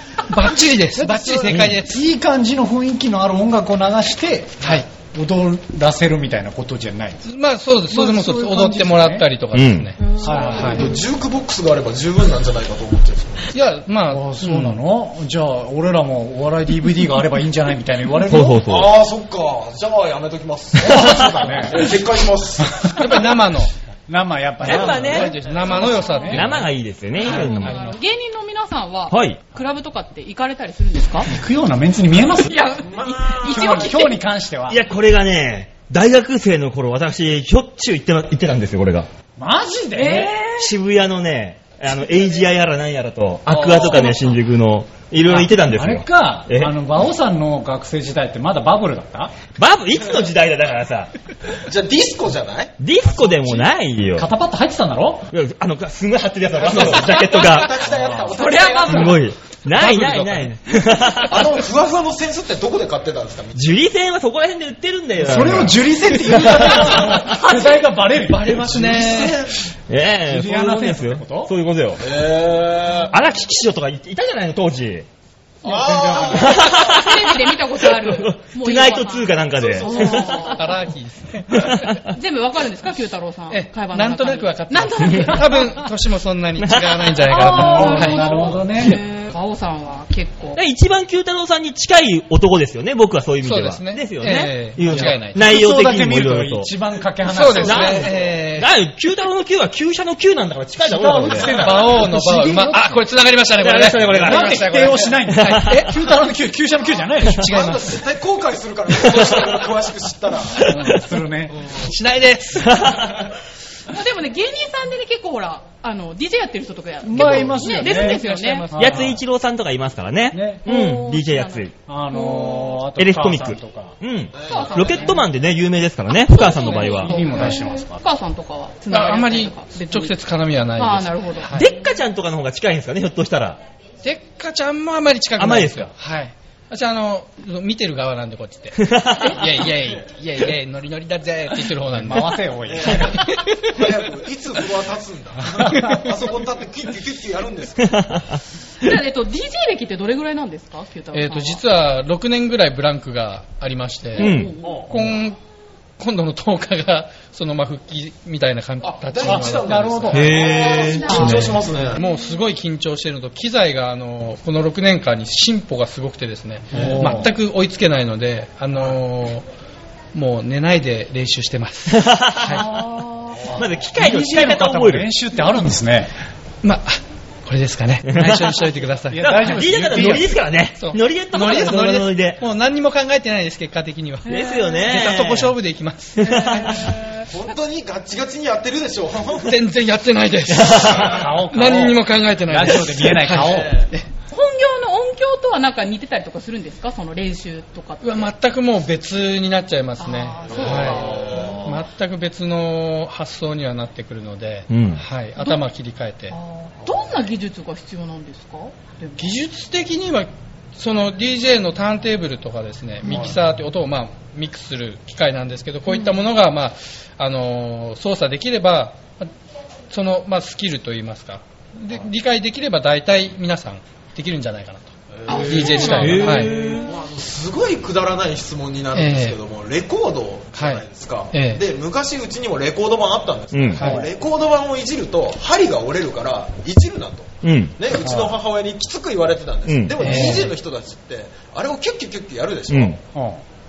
バッチリです。バッチリ正解です。いい感じの雰囲気のある音楽を流して、はい。踊らせるみたいなことじゃないんですまあそうです、それでもそうです、まあそういう踊感っじでてすねもらったりとかですね。は いはいジュークボックスがあれば十分なんじゃないかと思ってるんですよねいや、まああ、あそうなの、じゃあ俺らもお笑い DVD があればいいんじゃないみたいに言われるそのうそ うそう。ああ、そっか。じゃあやめときます。そうだ ね撤回し ます。やっぱり生の、生やっぱやっぱね生の良さっていうのは生がいいですよね、そういうのもあります。芸人の皆さんは、はい。クラブとかって行かれたりするんですか行くようなメンツに見えますいや、い一応今聞日い今日にて。関してはいや、これがね、大学生の頃、私、ひょっちゅう行ってな行ってたんですよ、これが。マジで、渋谷のね、あの、エイジアやらなんやらと、アクアとかね、新宿の、いろいろ行ってたんですよ。あれかえあの馬王さんの学生時代ってまだバブルだったバブ、いつの時代だ、だからさ、じゃあディスコじゃ ないディスコでもないよ。肩パッド入ってたんだろいやあの、すごい張ってるやつだろ、あのジャケットが。形だやった。そりゃますごい。ないないない。あの、ふわふわの扇子ってどこで買ってたんですか 樹里線はそこら辺で売ってるんだよ。それをジュリセって言うんだったら世代がバレるバレますね。ええジュリアナセンスそういうってここですよそととういうことよ。えー。荒木騎士とかいたじゃないの、当時。あ ーテレビで見たことある。トゥナイト2かなんかで。 アラーキーですね。全部わかるんですか、九太郎さん。え会話の中な身んとなく分かってなまんす。となく。多分、年もそんなに違わないんじゃない かなと思いますあーなるほどね。えー馬王さんは結構。一番九太郎さんに近い男ですよね、僕はそういう意味では。そうですねよね。ええうのは間違いない内容服装的だにもけ見いるろといろと。一番かけ離そうですなんね。えーだよ九太郎の九は旧車の九なんだから近いだろ、だからこれ馬王の馬王、まあ、これ繋がりましたね、これね。繋がりましたねこれがなんで否定をしないんだはよ。え、九太郎の九、旧車の九じゃないでしょ違いあんまたす。絶対後悔するからね、この人が詳しく知ったら。するね。しないです。まあでもね、芸人さんでね、結構ほら、あの、DJ やってる人とかや結構まあいますよねですですよね。やつい一郎さんとかいますからねね。うん、DJ やつい。あのー、あとエレスコミッ母クさんとか。。うん。深川さんはねロケットマンでね、有名ですからね、深川さんの場合は。耳も出してますからお母さんとかはつながああんまりとか直接絡みはあなあ、いでなるほど。いでっかちゃんとかの方が近いんですかね、ひょっとしたら。す。でっかちゃんもあまり近くないですよあ。はい。私あの、見てる側なんでこっちって。イェイイェイ、イェイイェイ、ノリノリだぜって言ってる方なんで。回せよ、おい。早くいつフロア立つんだあそこに立ってキュッキュッキュッキュやるんですかじゃあ、えっと、DJ 歴ってどれぐらいなんですか、九太郎さんは。えっと、実は6年ぐらいブランクがありまして、うん。今今度の10日が、そのまあ復帰みたいな感あじ第一弾なるほど。へぇ緊張しますねもうすごい緊張してるのと、機材があのこの6年間に進歩がすごくてですね、おー全く追いつけないので、あのーもう寝ないで練習してます。 まず機械の使い方を覚える練。習ってあるんですね。まあ、これですか ね。内緒にしといてください。いや大丈夫です D だからノリですからねそう。ノリでとノリです、ノリですノリで。もう何にも考えてないです、結果的には。出ですよね。たとこ勝負でいき ます。 本当にガッチガチにやってるでしょ全然やってないです。顔何にも考えてないです。ラジオで見えない顔は本業の音響とはなんか似てたりとかするんですかその練習とかって。うわ全くもう別になっちゃいますね。あーそうかはい。全く別の発想にはなってくるので、うんはい、頭切り替えて。あーどんな技術が必要なんですかでも技術的にはその DJ のターンテーブルとかですねミキサーという音をまあミックスする機械なんですけどこういったものがまああのー操作できればまあそのまあスキルといいますかで理解できれば大体皆さんできるんじゃないかなと DJ 自体は、はいもうあのすごいくだらない質問になるんですけども、レコードじゃないですか、はいええで昔うちにもレコード版あったんですうけど、ん。はいレコード版をいじると針が折れるからいじるなとうん。ね、うちの母親にきつく言われてたんです、うんでもええ DJ の人たちってあれをキュッキュッキュッキュやるでしょ、うん。